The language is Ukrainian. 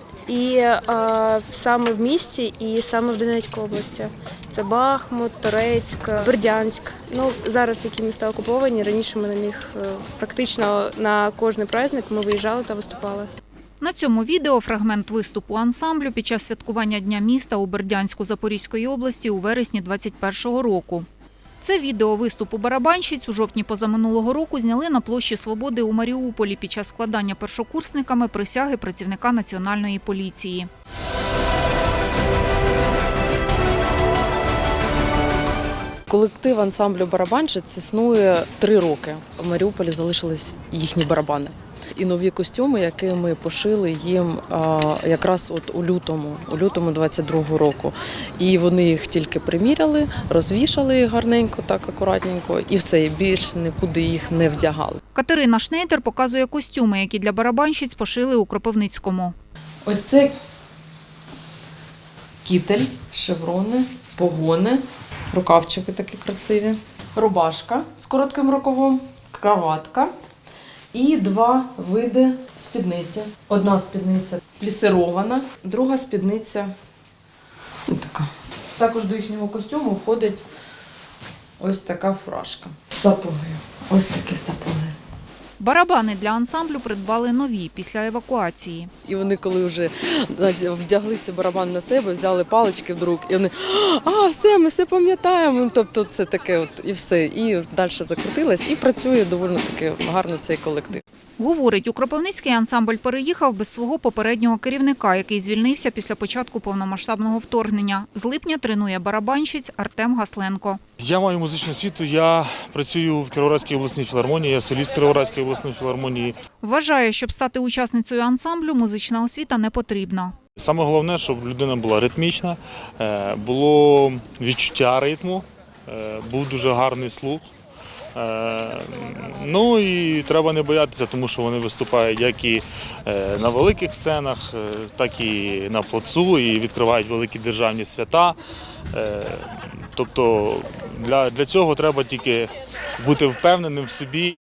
І е, саме в місті, і саме в Донецькій області. Це Бахмут, Торецьк, Бердянськ. Ну зараз які міста окуповані. Раніше ми на них е, практично на кожний праздник ми виїжджали та виступали. На цьому відео фрагмент виступу ансамблю під час святкування Дня міста у Бердянську Запорізької області у вересні 21-го року. Це відео виступу барабанщиць у жовтні позаминулого року зняли на площі Свободи у Маріуполі під час складання першокурсниками присяги працівника національної поліції. Колектив ансамблю барабанщиць існує три роки. В Маріуполі залишились їхні барабани. І нові костюми, які ми пошили їм якраз от у лютому, у лютому 22-го року. І вони їх тільки приміряли, розвішали їх гарненько, так акуратненько, і все, і більше нікуди їх не вдягали. Катерина Шнейдер показує костюми, які для барабанщиць пошили у Кропивницькому. Ось це кітель, шеврони, погони, рукавчики такі красиві, рубашка з коротким рукавом, краватка і два види спідниці. Одна спідниця плісирована, друга спідниця така. Також до їхнього костюму входить ось така фуражка. Сапоги. Ось такі сапоги. Барабани для ансамблю придбали нові після евакуації. І вони, коли вже вдягли ці барабан на себе, взяли палички в рук, і вони а, все, ми все пам'ятаємо. Тобто це таке, от і все. І далі закрутилось, і працює доволі таки гарно цей колектив. Говорить, у Кропивницький ансамбль переїхав без свого попереднього керівника, який звільнився після початку повномасштабного вторгнення. З липня тренує барабанщиць Артем Гасленко. Я маю музичну освіту. Я працюю в Кіровоградській обласній філармонії, я соліст Кіровоградської обласної філармонії. Вважає, щоб стати учасницею ансамблю, музична освіта не потрібна. Саме головне, щоб людина була ритмічна, е, було відчуття ритму, е, був дуже гарний слух. Е, Ну і треба не боятися, тому що вони виступають як і на великих сценах, так і на плацу, і відкривають великі державні свята. Тобто для, для цього треба тільки бути впевненим в собі